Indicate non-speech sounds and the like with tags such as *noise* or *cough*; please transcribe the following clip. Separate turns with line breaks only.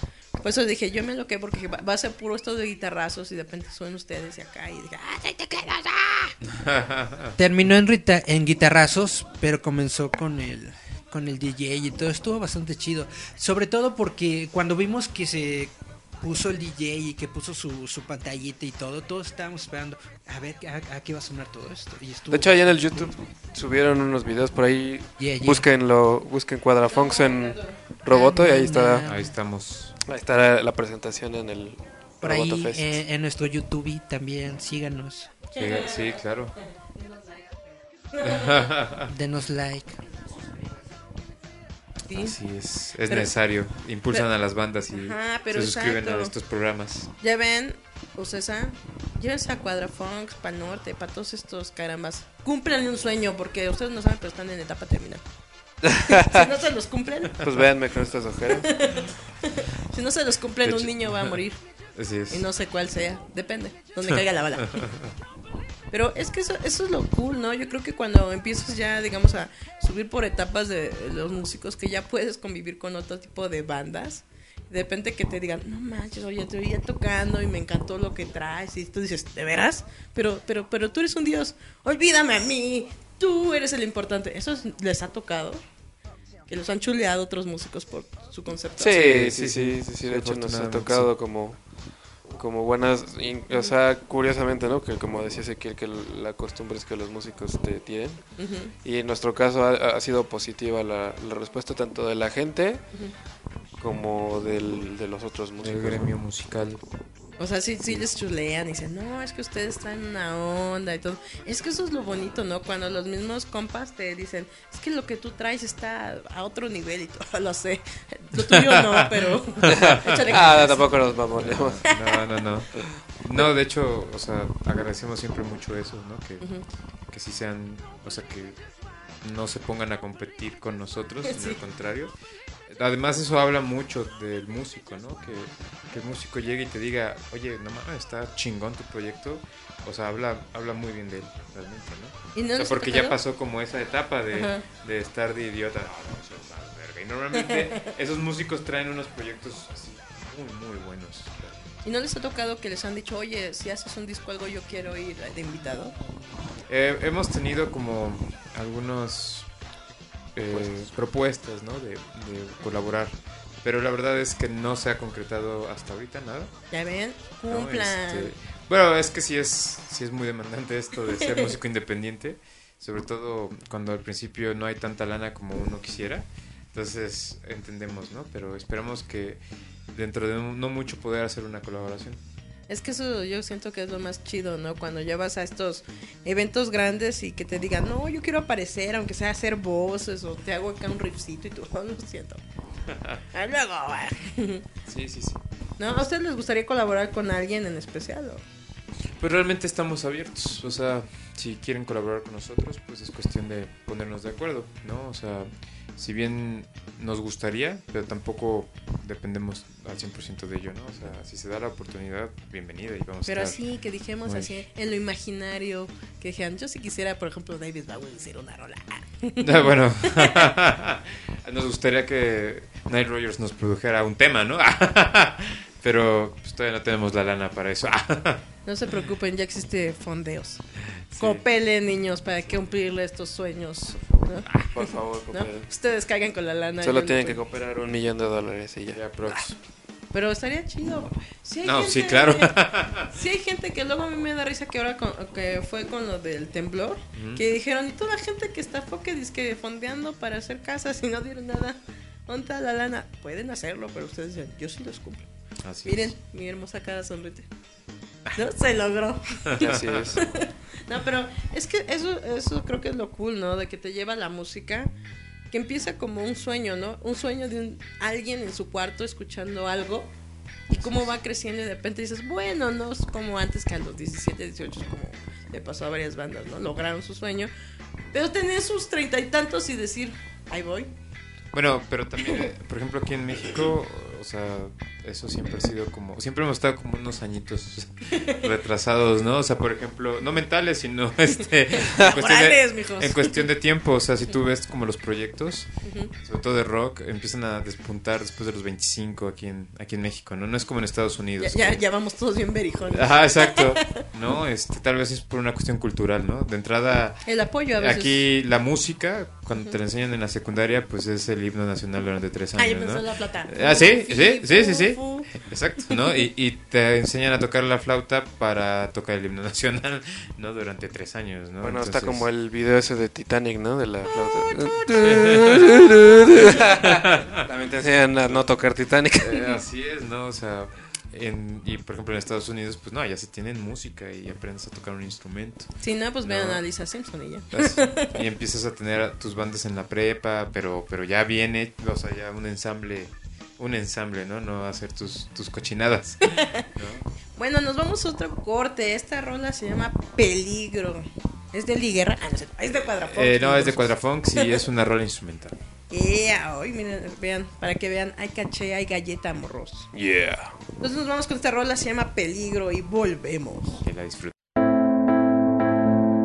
Por eso dije, yo me loqué porque va va a ser puro esto de guitarrazos y de repente suenan ustedes y acá y dije, ¡ah, sí te quedas! ah". *laughs*
Terminó en, rita- en guitarrazos, pero comenzó con el con el DJ y todo estuvo bastante chido. Sobre todo porque cuando vimos que se puso el DJ y que puso su, su pantallita y todo, todos estábamos esperando a ver a, a qué va a sonar todo esto. Y estuvo
De hecho, ahí en el YouTube subieron unos videos por ahí.
Yeah, yeah.
Búsquenlo, busquen Cuadrafonks en Roboto y ahí está,
Ahí estamos.
Ahí está la presentación en el
por
Roboto
ahí
Fest.
eh, en nuestro YouTube y también síganos,
Sí, sí, claro. *laughs*
denos like.
Sí.
Así es. Es
Pero-
necesario. Impulsan
pero-
a las bandas y
Ajá, pero
se suscriben
exacto.
a estos programas.
Ya ven, Ucesa, llévense a Cuadrafunks, para Norte, para todos estos carambas. Cumplan un sueño, porque ustedes no saben, pero están en etapa terminal. *laughs* si no se los cumplen,
Pues véanme con estas ojeras.
si no se los cumplen,
De
un
hecho-
niño va a morir. *laughs*
Así es.
Y no sé cuál sea, depende, donde caiga la bala. *laughs* Pero es que eso, eso es lo cool, ¿no? Yo creo que cuando empiezas ya, digamos, a subir por etapas de los músicos, que ya puedes convivir con otro tipo de bandas, de repente que te digan, no manches, oye, te oía tocando y me encantó lo que traes, y tú dices, ¿de veras? Pero, pero, pero tú eres un dios, olvídame a mí, tú eres el importante. ¿Eso es- les ha tocado? Que los han chuleado otros músicos por su concepto.
Sí,
Sí,
sí,
sí,
sí, sí,
sí,
de hecho nos ha tocado como como buenas, in- o sea, curiosamente, ¿no? Que como decía Ezequiel, que la costumbre es que los músicos te tiren.
Ujú.
Y en nuestro caso ha, ha sido positiva la, la respuesta tanto de la gente como del, de los otros músicos.
El
¿no?
gremio musical.
O sea, sí, sí les chulean y dicen, no, es que ustedes traen una onda y todo. Es que eso es lo bonito, ¿no? Cuando los mismos compas te dicen, es que lo que tú traes está a otro nivel y todo, *laughs* lo sé. Lo tuyo no, pero *laughs*
Ah, tampoco nos mamonemos. *laughs*
No, no, no. No, de hecho, o sea, agradecemos siempre mucho eso, ¿no? Que, que sí sean, o sea, que no se pongan a competir con nosotros, sino
Sí.
al contrario. Además, eso habla mucho del músico, ¿no? Que, que el músico llegue y te diga, oye, no mames, está chingón tu proyecto. O sea, habla, habla muy bien de él, realmente, ¿no?
¿Y no
O sea, porque ya pasó como esa etapa de, de estar de idiota. "Ah, no, soy más verga". Y normalmente *laughs* esos músicos traen unos proyectos así muy, muy buenos.
¿Y no les ha tocado que les han dicho, oye, si haces un disco algo yo quiero ir de invitado?
Eh, hemos tenido como algunas propuestas, ¿no? De, de colaborar. Pero la verdad es que no se ha concretado hasta ahorita nada.
Ya ven,
¿no?
cumplan.
Este, bueno, es que sí es, sí es muy demandante esto de ser *laughs* músico independiente. Sobre todo cuando al principio no hay tanta lana como uno quisiera. Entonces entendemos, ¿no? Pero esperamos que dentro de no mucho poder hacer una colaboración.
Es que eso yo siento que es lo más chido, ¿no? Cuando ya vas a estos eventos grandes y que te digan, no, yo quiero aparecer, aunque sea hacer voces o te hago acá un riffcito y tú, *laughs* no, lo siento. *laughs* Luego. *laughs*
Sí, sí, sí.
¿No? ¿A ustedes les gustaría colaborar con alguien en especial? o?
Pues realmente estamos abiertos, o sea, si quieren colaborar con nosotros, pues es cuestión de ponernos de acuerdo, ¿no? O sea, si bien nos gustaría, pero tampoco dependemos al 100% de ello, ¿no? O sea, si se da la oportunidad, bienvenida y vamos
Pero
a estar...
así, que dijimos
muy-
así, en lo imaginario, que dijeran, yo si quisiera, por ejemplo, David Bowie hiciera una rola.
Ah, *laughs* bueno, *laughs* nos gustaría que Night Rogers nos produjera un tema, ¿no? *laughs* pero pues, todavía no tenemos la lana para eso.
No se preocupen, ya existe fondeos. Copelen, niños, para que cumplirle estos sueños. ¿No?
Por favor.
Ustedes caigan con la lana.
Solo tienen que cooperar un millón de dólares y ya.
Ya, prox.
Pero estaría chido. Sí hay
No,
gente-
sí, claro.
Sí hay gente que luego a mí me da risa que ahora con- que fue con lo del temblor, que dijeron, y toda la gente que está foque disque fondeando para hacer casas y no dieron nada, ¿dónde la lana? Pueden hacerlo, pero ustedes dicen, yo sí los cumplo.
Así
Miren,
es.
mi hermosa cara sonrite. No se logró. *laughs*
Así es. *laughs*
No, pero es que eso, eso creo que es lo cool, ¿no? De que te lleva la música, que empieza como un sueño, ¿no? Un sueño de alguien en su cuarto escuchando algo y cómo va creciendo y de repente dices, bueno, no es como antes que a los 17, 18, como le pasó a varias bandas, ¿no? Lograron su sueño, pero tener sus treinta y tantos y decir, ahí voy.
Bueno, pero también, por ejemplo, aquí en México, o sea, eso siempre ha sido como, siempre hemos estado como unos añitos *laughs* retrasados, ¿no? O sea, por ejemplo, no mentales, sino *laughs* este, en, cuestión de, en cuestión de tiempo, o sea, si tú ves como los proyectos, sobre todo de rock, empiezan a despuntar después de los 25 aquí en, aquí en México, ¿no? No es como en Estados Unidos.
ya, ya vamos todos bien berijones.
Ajá, exacto. *laughs* No, este, tal vez es por una cuestión cultural, ¿no? De entrada,
El apoyo a veces.
aquí la música, cuando te la enseñan en la secundaria, pues es el himno nacional durante tres años,
Ah, yo pensé
¿no?
la flauta.
Ah, sí,
Fu,
sí, sí, sí,
fu,
sí. Exacto, ¿no? Y, y te enseñan a tocar la flauta para tocar el himno nacional, ¿no? Durante tres años, ¿no?
Bueno, está como el video ese de Titanic, ¿no? De la flauta. *laughs* También te enseñan a no tocar Titanic.
Eh, así es, ¿no? O sea, en- y por ejemplo en Estados Unidos, pues no, ya se tienen música y aprendes a tocar un instrumento.
Si no, pues vean
No.
a Lisa Simpson y ya.
Las- *laughs* y empiezas a tener a tus bandas en la prepa, pero pero ya viene, o sea, ya un ensamble, un ensamble, ¿no? No hacer tus, tus cochinadas. ¿no? *laughs*
Bueno, nos vamos a otro corte. Esta rola se llama Peligro. ¿Es de Liguerra? Ah, no sé. Es de Cuadrafox.
Eh, no, es de. Cuadrafunk, sí, es una rola instrumental. *laughs*
Yeah, hoy miren, vean, para que vean, hay caché, hay galleta, morros.
Yeah.
Entonces nos vamos con esta rola, se llama Peligro y volvemos.
Que la disfruten.